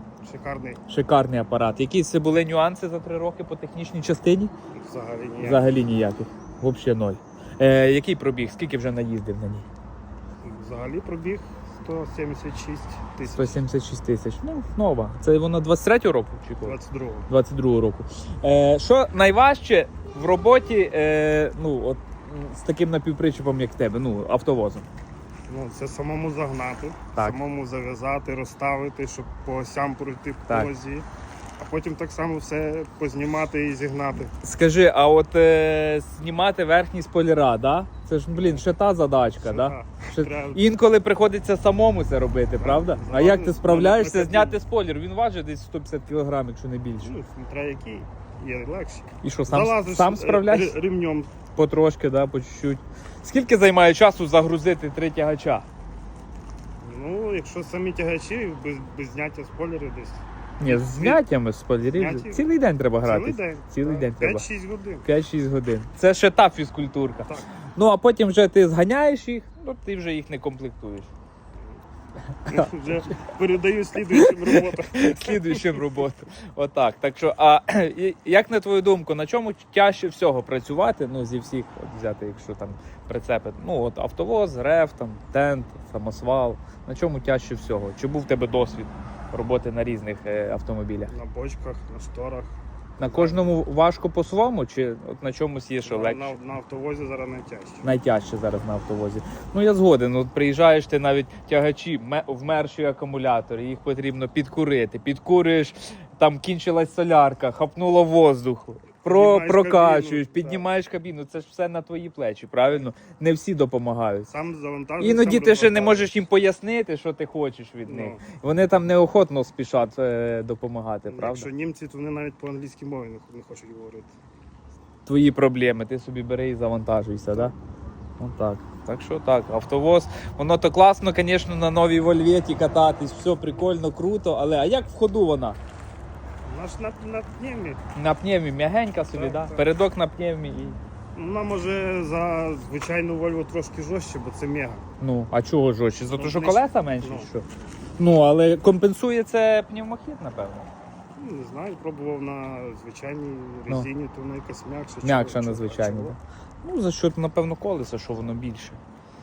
Шикарний Шикарний апарат. Якісь це були нюанси за три роки по технічній частині? взагалі ніяк. Взагалі ніяких. Взагалі ноль. Е, який пробіг? Скільки вже наїздив на ній? Взагалі пробіг 176 тисяч 176 тисяч. Ну, нова. Це воно 23 року чи коли? 22 22 року. Е, що найважче в роботі е, ну, от, з таким напівпричепом, як в тебе, ну, автовозом? Ну, це самому загнати, Так. самому зав'язати, розставити, щоб по осям пройти по Так. колозі. А потім так само все познімати і зігнати. Скажи, а от е, знімати верхні спойлера, да? Це ж, блін, ще та задачка, Що да? Ще- треба- Інколи приходиться самому це робити, правда? А Залазиш як ти справляєшся на зняти спойлер? Він важить десь 150 кг, якщо не більше. Ну, смотря який, є легші. І що, сам, сам е, справляєшся? ремнем. Потрошки, да, по чуть-чуть. Скільки займає часу загрузити три тягача? Ну, якщо самі тягачі, без, без зняття спойлерів десь. Ні, з зняттями спойлерів. Зняті? Цілий день треба грати. Цілий день. Цілий день треба. 5-6 годин. 5-6 годин. Це ще та фізкультурка. Так. Ну а потім вже ти зганяєш їх, ну ти вже їх не комплектуєш. Вже передаю слідуючим роботам. Слідуючим роботу. Отак. Так що, а як на твою думку, на чому тяжче всього працювати? Ну, зі всіх от взяти, якщо там прицепи. Ну, от автовоз, рев, там, тент, самосвал. На чому тяжче всього? Чи був в тебе досвід роботи на різних е, автомобілях? На бочках, на шторах. На кожному важко по-своєму, чи от на чомусь є що на, легше? на, на автовозі зараз найтяжче. Найтяжче зараз на автовозі. Ну я згоден. От приїжджаєш ти навіть тягачі, вмерші акумулятори, їх потрібно підкурити. Підкурюєш, там кінчилась солярка, хапнуло воздуху. Про, Піднімаєш прокачуєш, кабіну, піднімаєш кабіну. Це ж все на твої плечі, правильно? Не всі допомагають. Сам завантажуєш. Іноді сам ти ще не розвантажуєш. можеш їм пояснити, що ти хочеш від них. Ну, Вони там неохотно спішать е, допомагати, правда? Якщо німці, то вони навіть по англійській мові не, не хочуть говорити. твої проблеми, ти собі бери і завантажуйся, да? Отак. Так що так, автовоз. Воно то класно, звісно, на новій Вольветі кататись, все прикольно, круто, але а як в ходу вона? Вона ж на, на пневмі. На пневмі м'ягенька собі, Так, да? так. Передок на пневмі і. Вона може за звичайну Вольву трошки жорстче, бо це мега. Ну, а чого жорстче? За те, Ну, що не колеса менші, ну. що? Ну, але компенсує це пневмохід, напевно. Ну, Не знаю, пробував на звичайній Ну. резині, то вона якась м'якша. М'якша на звичайній. Ну, за що, напевно, колеса, що воно більше.